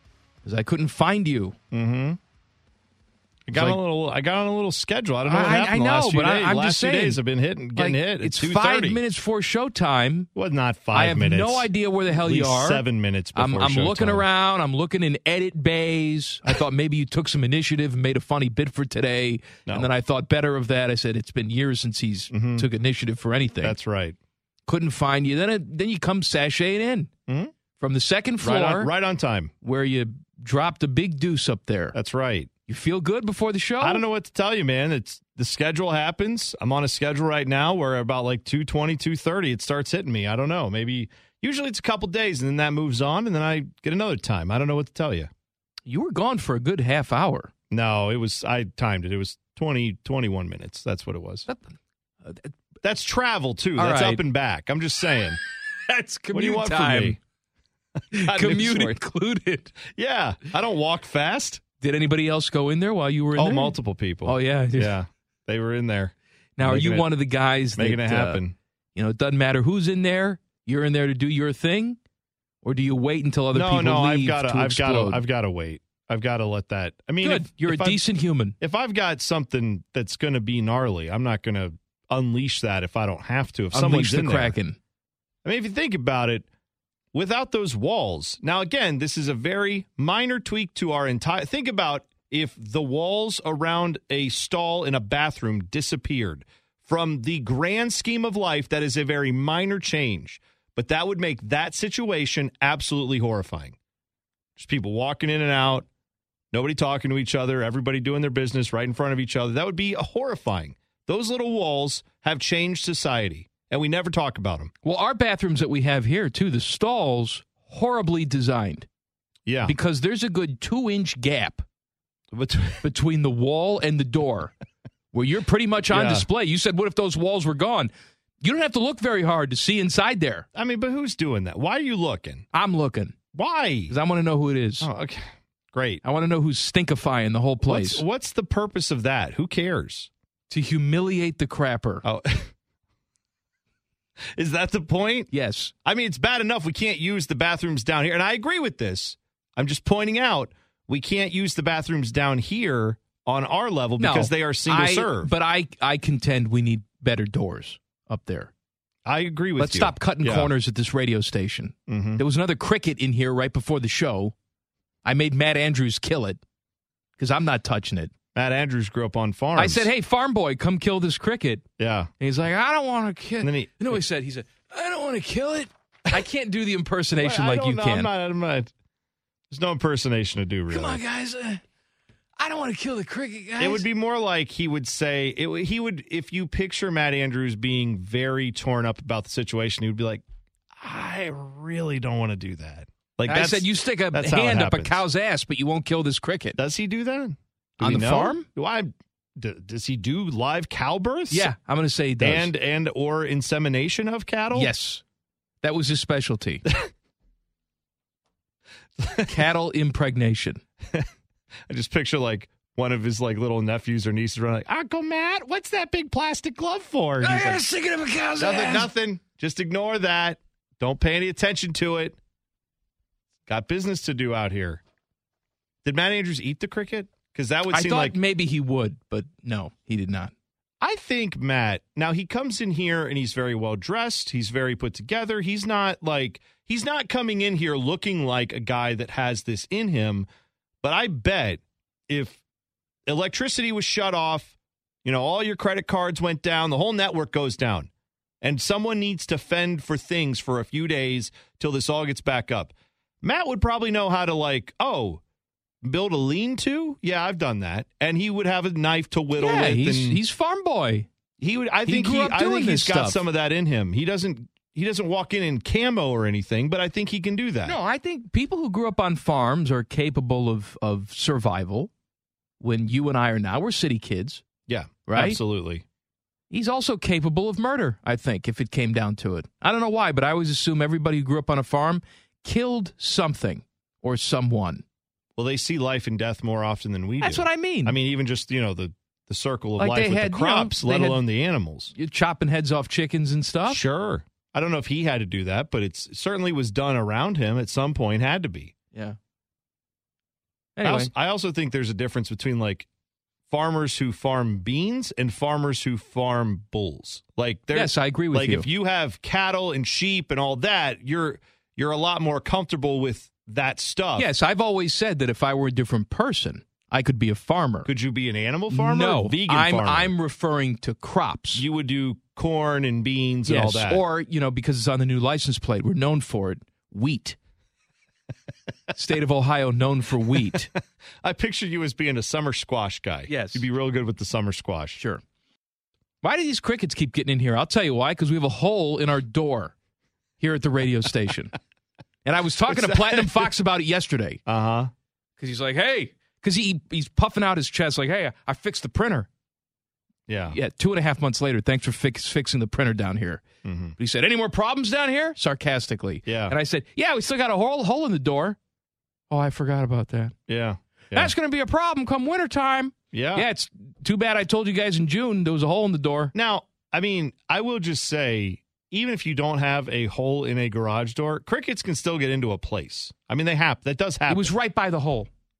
because I couldn't find you. Mm-hmm. I got It's on like- a little. I got on a little schedule. I don't know what I- happened. I the know, last few but I- days. I'm last just few saying, days I've been hitting, getting Like, hit. It's two five thirty. minutes for showtime. Well, not five I have minutes. no idea where the hell At you least are. Seven minutes. Before I'm, I'm looking showtime. around. I'm looking in edit bays. I thought maybe you took some initiative and made a funny bit for today. No. Mm-hmm. And then I thought better of that. I said it's been years since he's took initiative for anything. That's right. Couldn't find you. Then it, then you come sashaying in Mhm. from the second floor Right on, right on time. where you dropped a big deuce up there. That's right. You feel good before the show? Uh, I don't know what to tell you, man. It's the schedule happens. I'm on a schedule right now where about like 220, 230, it starts hitting me. I don't know. Maybe usually it's a couple days and then that moves on and then I get another time. I don't know what to tell you. You were gone for a good half hour. No, it was I timed it. It was 20, 21 minutes. That's what it was. That's travel too. All That's right. up and back. I'm just saying. That's commute what do you want time. from me? God, I'm Commute sorry. included. Yeah. I don't walk fast. Did anybody else go in there while you were in oh, there? multiple people. Oh yeah. Yeah. They were in there Now are Making you it- one of the guys making that it uh, happen. you know, it doesn't matter who's in there. You're in there to do your thing, or do you wait until other no, people no, leave I've got to I've explode? got I've got to wait. I've got to let that. I mean, Good. if- You're if a I've- decent human. If I've got something that's going to be gnarly, I'm not going to unleash that if I don't have to. If Unleash someone's the in there. Kraken. I mean, if you think about it, without those walls. Now, again, this is a very minor tweak to our entire. Think about if the walls around a stall in a bathroom disappeared from the grand scheme of life. That is a very minor change, but that would make that situation absolutely horrifying. Just people walking in and out, nobody talking to each other, everybody doing their business right in front of each other. That would be horrifying. Those little walls have changed society, and we never talk about them. Well, our bathrooms that we have here too, the stalls horribly designed Yeah. because there's a good two inch gap But between the wall and the door where you're pretty much on Yeah. display. You said, "What if those walls were gone?" You don't have to look very hard to see inside there. I mean, but who's doing that? Why are you looking? I'm looking Why? because I want to know who it is. Oh, okay. Great. I want to know who's stinkifying the whole place What's, what's the purpose of that? Who cares? to humiliate the crapper. Oh. Is that the point? yes. I mean, it's bad enough we can't use the bathrooms down here. And I agree with this. I'm just pointing out we can't use the bathrooms down here on our level because they are single I- serve. But I, I contend we need better doors up there. I agree with Let's you. stop cutting Yeah. corners at this radio station. Mhm. There was another cricket in here right before the show. I made Matt Andrews kill it because I'm not touching it. Matt Andrews grew up on farms. I said, "Hey, farm boy, come kill this cricket." Yeah. And he's like, "I don't want to kill." And then he- you know what he said? He said, "I don't want to kill it." I can't do the impersonation I- I like don't you know. can. I'm not, I'm not, there's no impersonation to do, really. Come on, guys. Uh, I don't want to kill the cricket, guys. It would be more like he would say it, would- he would if you picture Matt Andrews being very torn up about the situation, he would be like, "I really don't want to do that." Like I that's- said, you stick a that's how it hand up a happens. cow's ass, but you won't kill this cricket. Does he do that Do On we the know? farm? Do I? d- does he do live cow births? Yeah, I'm going to say he does. and and or insemination of cattle? yes, that was his specialty. Cattle impregnation. I just picture like one of his like little nephews or nieces running like, "Uncle Matt, what's that big plastic glove for?" And he's like, stick it up a cow's Nothing, nothing. Just ignore that. Don't pay any attention to it. Got business to do out here. Did Matt Andrews eat the cricket? Because that would I seem thought like maybe he would, but no, he did not. I think Matt. Now he comes in here and he's very well dressed. He's very put together. He's not like he's not coming in here looking like a guy that has this in him. But I bet if electricity was shut off, you know, all your credit cards went down, the whole network goes down. And someone needs to fend for things for a few days till this all gets back up. Matt would probably know how to like, oh, build a lean-to? Yeah, I've done that. And he would have a knife to whittle yeah, with he's, and he's farm boy. he would. I He think grew he. up I doing think he's this got stuff. some of that in him. He doesn't. He doesn't walk in in camo or anything, but I think he can do that. No, I think people who grew up on farms are capable of of survival. When you and I are now, we're city kids. Yeah. Right? Absolutely. He's also capable of murder, I think, if it came down to it. I don't know why, but I always assume everybody who grew up on a farm killed something or someone. Well, they see life and death more often than we That's do. what I mean. I mean, even just you know the the circle of Like life they with had, the you know, crops, they let had- alone the animals. You're chopping heads off chickens and stuff. Sure. I don't know if he had to do that, but it's, it certainly was done around him at some point, had to be. Yeah. I, Anyway, also, I also think there's a difference between like farmers who farm beans and farmers who farm bulls. Like there's yes, I agree with like you. if you have cattle and sheep and all that, you're you're a lot more comfortable with that stuff. Yes, I've always said that if I were a different person, I could be a farmer. Could you be an animal farmer? No, or vegan I'm farmer. I'm referring to crops. you would do corn and beans and all yes, that. or you know because it's on the new license plate, we're known for it. Wheat. State of Ohio known for wheat. I pictured you as being a summer squash guy. Yes. You'd be real good with the summer squash. Sure. Why do these crickets keep getting in here? I'll tell you why. Because we have a hole in our door here at the radio station. and I was talking to What's that? Platinum Fox about it yesterday Uh-huh. because he's like, "Hey," because he he's puffing out his chest like, "Hey, I fixed the printer." Yeah. Yeah, two and a half months later, thanks for fix, fixing the printer down here. Mhm. But he said, "Any more problems down here?" Sarcastically. Yeah. And I said, "Yeah, we still got a hole hole in the door." Oh, I forgot about that. Yeah. Yeah. That's going to be a problem come wintertime. yeah. yeah, it's too bad I told you guys in June there was a hole in the door. Now, I mean, I will just say, even if you don't have a hole in a garage door, crickets can still get into a place. I mean, they happen. That does happen. It was right by the hole.